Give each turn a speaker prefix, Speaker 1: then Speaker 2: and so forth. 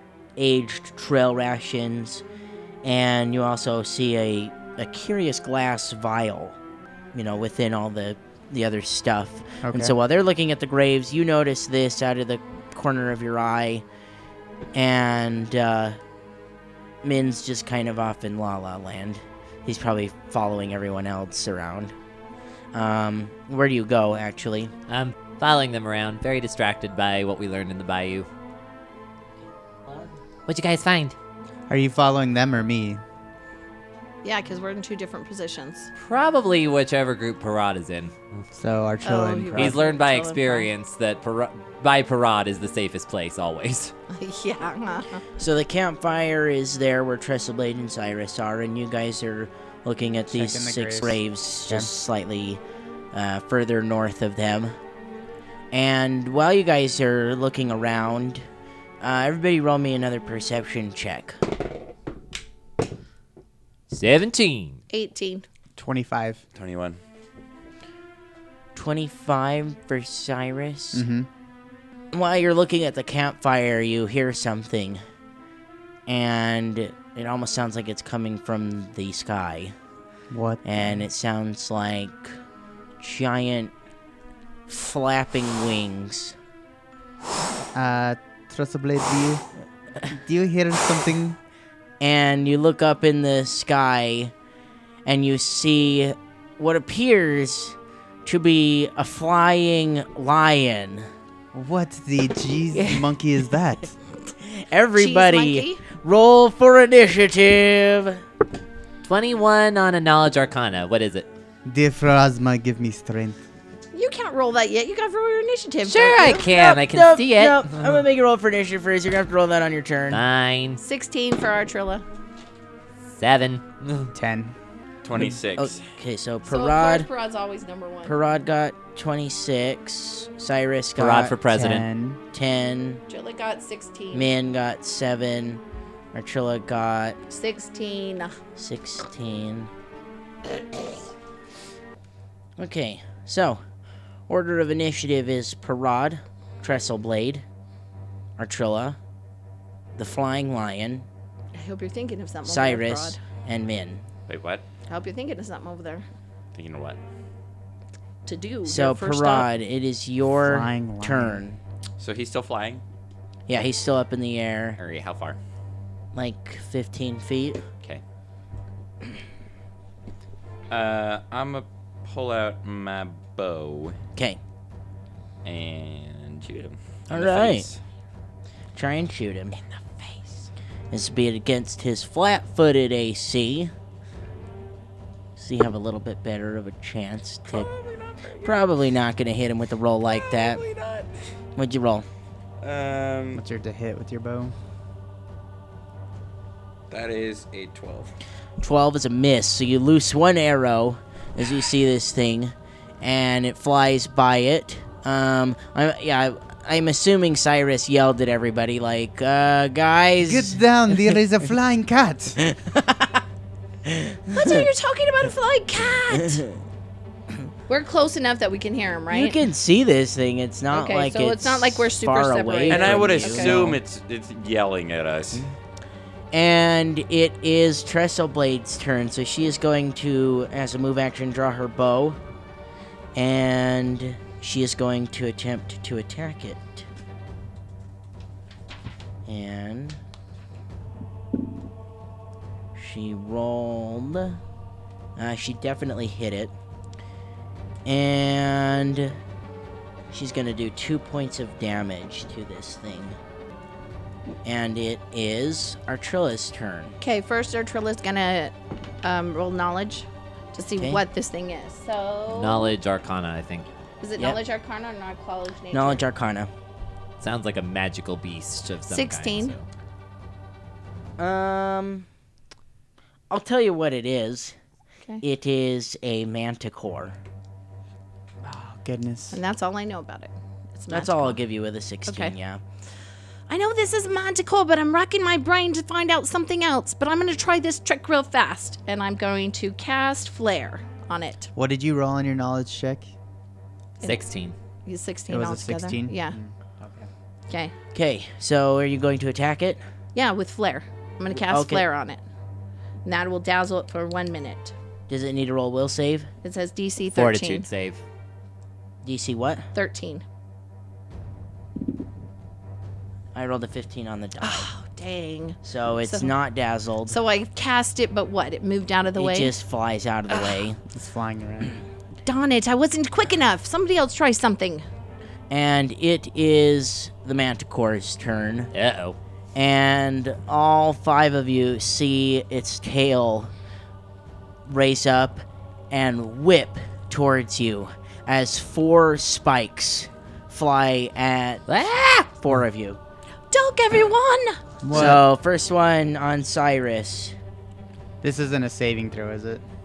Speaker 1: aged trail rations, and you also see a, a curious glass vial, you know, within all the, the other stuff.
Speaker 2: Okay.
Speaker 1: And so while they're looking at the graves, you notice this out of the corner of your eye, and uh, Min's just kind of off in La La Land. He's probably following everyone else around. Um, where do you go, actually?
Speaker 3: I'm following them around, very distracted by what we learned in the bayou. What'd you guys find?
Speaker 2: Are you following them or me?
Speaker 4: Yeah, because we're in two different positions.
Speaker 3: Probably whichever group Parad is in.
Speaker 2: So Artrilla
Speaker 4: Oh,
Speaker 2: and
Speaker 4: you-
Speaker 2: Parag.
Speaker 3: He's learned by
Speaker 4: Tell him, huh?
Speaker 3: experience that Parad, by Parad is the safest place always.
Speaker 4: yeah.
Speaker 1: So the campfire is there where Tresselblade and Cyrus are, and you guys are looking at these
Speaker 2: Checking the
Speaker 1: six
Speaker 2: graves.
Speaker 1: graves
Speaker 2: Yeah.
Speaker 1: just slightly uh, further north of them. And while you guys are looking around, uh, everybody roll me another perception check.
Speaker 3: 17.
Speaker 4: 18.
Speaker 2: 25.
Speaker 5: 21.
Speaker 1: 25 for Cyrus.
Speaker 2: Mhm.
Speaker 1: While you're looking at the campfire, you hear something. And it almost sounds like it's coming from the sky.
Speaker 2: What?
Speaker 1: and it sounds like giant flapping wings.
Speaker 2: Uh, Trustblade, do you, do you hear something?
Speaker 1: And you look up in the sky and you see what appears to be a flying lion.
Speaker 2: What the jeez monkey is that?
Speaker 1: Everybody,
Speaker 4: monkey?
Speaker 1: roll for initiative.
Speaker 3: 21 on a knowledge arcana. What is it?
Speaker 2: Dear Phrasma, give me strength.
Speaker 4: You can't roll that yet. You got to roll your initiative.
Speaker 3: Sure,
Speaker 4: don't
Speaker 3: I
Speaker 4: you?
Speaker 3: can. I
Speaker 1: Nope,
Speaker 3: can
Speaker 1: nope,
Speaker 3: see it.
Speaker 1: nope. I'm gonna make you roll for initiative first. You're gonna have to roll that on your turn.
Speaker 3: Nine,
Speaker 4: 16 for our Trilla.
Speaker 3: seven.
Speaker 2: 10.
Speaker 4: Oh.
Speaker 5: 26.
Speaker 1: Okay, so Parad,
Speaker 4: Parad's always number one.
Speaker 1: Parad got 26. Cyrus got
Speaker 3: Parad for president.
Speaker 2: 10.
Speaker 1: 10.
Speaker 4: Trilla got 16.
Speaker 1: Min got 7. Archilla got
Speaker 4: 16.
Speaker 1: 16. Okay, so order of initiative is Parad, Tresselblade, Archilla, the Flying Lion,
Speaker 4: I hope you're thinking of something.
Speaker 1: Cyrus,
Speaker 4: Over there,
Speaker 1: and Min.
Speaker 5: Wait, what?
Speaker 4: Parad. I hope you're thinking of something over there
Speaker 5: Thinking of what?
Speaker 4: to do.
Speaker 1: So
Speaker 4: your first up.
Speaker 1: Parad, it is your
Speaker 2: Flying Lion.
Speaker 1: turn.
Speaker 5: So he's still flying?
Speaker 1: Yeah, he's still up in the air,
Speaker 5: Or how far?
Speaker 1: like 15 feet.
Speaker 5: Okay. Uh, I'm gonna pull out my bow
Speaker 1: Okay.
Speaker 5: and shoot him. in
Speaker 1: All
Speaker 5: the
Speaker 1: right.
Speaker 5: face.
Speaker 1: try and shoot him. In the face. This will be against his flat footed AC. So you have a little bit better of a chance to. Probably not, going to hit him with a roll like that. What'd you roll?
Speaker 5: Um,
Speaker 2: What's your to hit with your bow?
Speaker 5: that is a 12.
Speaker 1: 12 is a miss, so you loose one arrow as you see this thing, and it flies by it. Um, I, yeah, I, I'm assuming Cyrus yelled at everybody, like, uh, guys.
Speaker 2: Get down! There is a flying cat.
Speaker 4: That's what you're talking about, a flying cat. we're close enough that we can hear him, right?
Speaker 1: You can see this thing. It's not
Speaker 4: Okay,
Speaker 1: like
Speaker 4: so it's not like we're super
Speaker 1: far
Speaker 4: separated.
Speaker 1: away.
Speaker 5: And I
Speaker 1: from
Speaker 5: would
Speaker 1: you.
Speaker 5: assume it's it's yelling at us.
Speaker 1: And it is Trestleblade's turn, so she is going to, as a move action, draw her bow, and she is going to attempt to attack it. And she rolled. Uh, she definitely hit it, and she's going to do two points of damage to this thing. And it is Artrilla's turn.
Speaker 4: Okay, first Artrilla's gonna um, roll knowledge to see
Speaker 1: Okay.
Speaker 4: what this thing is. So
Speaker 3: Knowledge Arcana, I think.
Speaker 4: is it
Speaker 1: Yep.
Speaker 4: knowledge arcana or not knowledge nature?
Speaker 1: Knowledge Arcana.
Speaker 3: Sounds like a magical beast of some
Speaker 4: 16.
Speaker 3: kind. so-
Speaker 1: Um, I'll tell you what it is.
Speaker 4: 'Kay.
Speaker 1: It is a manticore.
Speaker 2: Oh, goodness.
Speaker 4: and that's all I know about it. It's
Speaker 1: That's
Speaker 4: magic.
Speaker 1: all I'll give you with a 16,
Speaker 4: Okay.
Speaker 1: yeah.
Speaker 4: I know this is manticore, but I'm racking my brain to find out something else. But I'm gonna try this trick real fast, and I'm going to cast flare on it.
Speaker 2: What did you roll on your knowledge check?
Speaker 3: 16.
Speaker 4: He's 16
Speaker 2: It was a
Speaker 4: altogether.
Speaker 2: 16?
Speaker 4: Yeah.
Speaker 1: Mm.
Speaker 4: okay.
Speaker 1: Okay, so are you going to attack it?
Speaker 4: Yeah, with flare. I'm gonna cast
Speaker 1: Okay.
Speaker 4: flare on it. And that will dazzle it for one minute.
Speaker 1: Does it need to roll will save?
Speaker 4: It says DC 13.
Speaker 3: Fortitude save.
Speaker 1: DC what?
Speaker 4: 13.
Speaker 1: I rolled a 15 on the die.
Speaker 4: Oh, dang.
Speaker 1: so it's
Speaker 4: so-
Speaker 1: not dazzled.
Speaker 4: So I cast it, but what? It moved out of the
Speaker 1: it
Speaker 4: way? Ah.
Speaker 1: just flies out of the way.
Speaker 2: It's flying around.
Speaker 4: Darn it, I wasn't quick enough. Somebody else try something.
Speaker 1: And it is the manticore's turn.
Speaker 3: Uh oh.
Speaker 1: and all five of you see its tail race up and whip towards you as four spikes fly at four of you.
Speaker 4: Dog, everyone!
Speaker 1: So, first one on Cyrus.
Speaker 2: This isn't a saving throw, is it?